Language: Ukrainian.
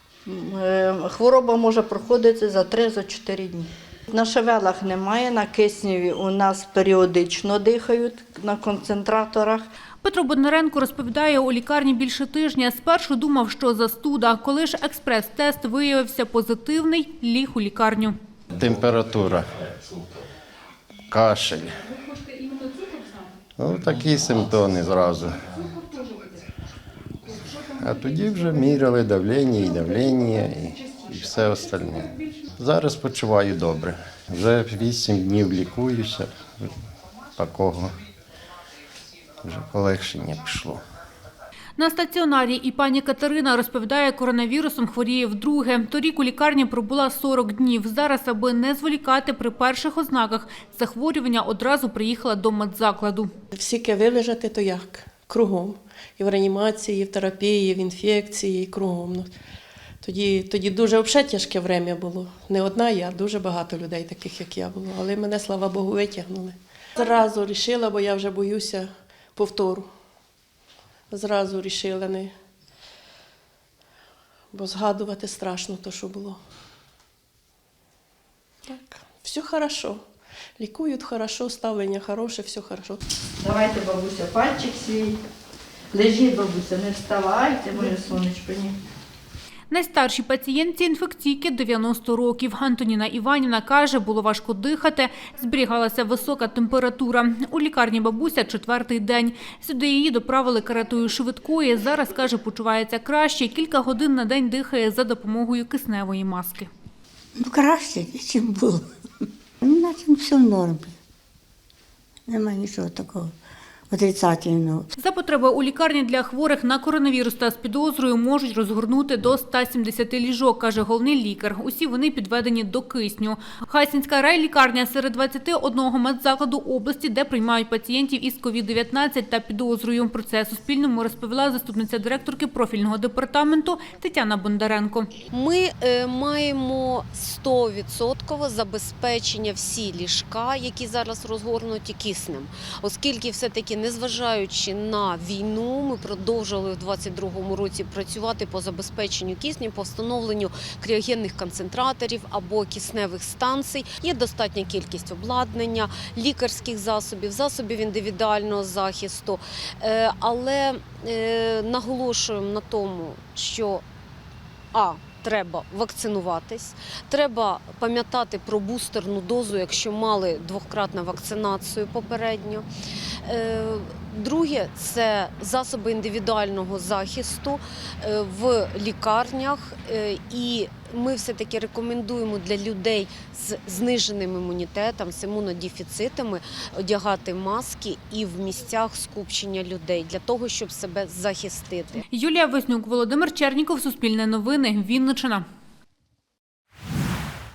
Е, Хвороба може проходити за 3-4 дні. На шевелах немає, на кисневі у нас періодично дихають на концентраторах. Петро Бондаренко розповідає, у лікарні більше тижня. Спершу думав, що застуда. Коли ж експрес-тест виявився позитивний, ліг у лікарню. температура, кашель. Ну, такі симптоми зразу. А тоді вже міряли давлення і давлення, і, і все остальне. Зараз почуваю добре. Вже 8 днів лікуюся, такого вже полегшення пішло. На стаціонарі і пані Катерина розповідає, коронавірусом хворіє вдруге. Торік у лікарні пробула 40 днів. Зараз, аби не зволікати при перших ознаках захворювання, одразу приїхала до медзакладу. Всіке вилежати, то як? Кругом. І в реанімації, і в терапії, і в інфекції, і кругом. Ну, тоді, тоді дуже взагалі тяжке время було. Не одна я, дуже багато людей, таких як я було. Але мене, слава Богу, витягнули. Зразу рішила, бо я вже боюся повтору. Зразу рішила не. Бо згадувати страшно то, що було. Так, все хорошо. Лікують хорошо, ставлення хороше, все хорошо. Давайте, бабуся, пальчик свій. Лежіть, бабуся, не вставайте, моє сонечко. Ні. Найстаршій пацієнтці інфекційки 90 років. Антоніна Іванівна каже, було важко дихати, зберігалася висока температура. У лікарні бабуся четвертий день. Сюди її доправили каретою швидкої. Зараз, каже, почувається краще. Кілька годин на день дихає за допомогою кисневої маски. Ну, краще, ніж було. Ну, наче все в нормі. Нема нічого такого отрицательного. За потреби у лікарні для хворих на коронавірус та з підозрою можуть розгорнути до 170 ліжок, каже головний лікар. Усі вони підведені до кисню. Хасінська райлікарня серед 21 медзакладу області, де приймають пацієнтів із COVID-19 та підозрою. Про це Суспільному розповіла заступниця директорки профільного департаменту Тетяна Бондаренко. Ми е, маємо 100% забезпечення всі ліжка, які зараз розгорнуті киснем, оскільки все-таки, незважаючи на війну, ми продовжили в 2022 році працювати по забезпеченню кисню, по встановленню кріогенних концентраторів або кисневих станцій. Є достатня кількість обладнання, лікарських засобів, засобів індивідуального захисту. Е, Але е, наголошуємо на тому, що а треба вакцинуватись, треба пам'ятати про бустерну дозу, якщо мали двократну вакцинацію попередньо. Е, Друге це засоби індивідуального захисту е, в лікарнях. Е, І ми все-таки рекомендуємо для людей з зниженим імунітетом, з імунодефіцитами одягати маски і в місцях скупчення людей для того, щоб себе захистити. Юлія Веснюк, Володимир Черніков, Суспільне новини, Вінниччина.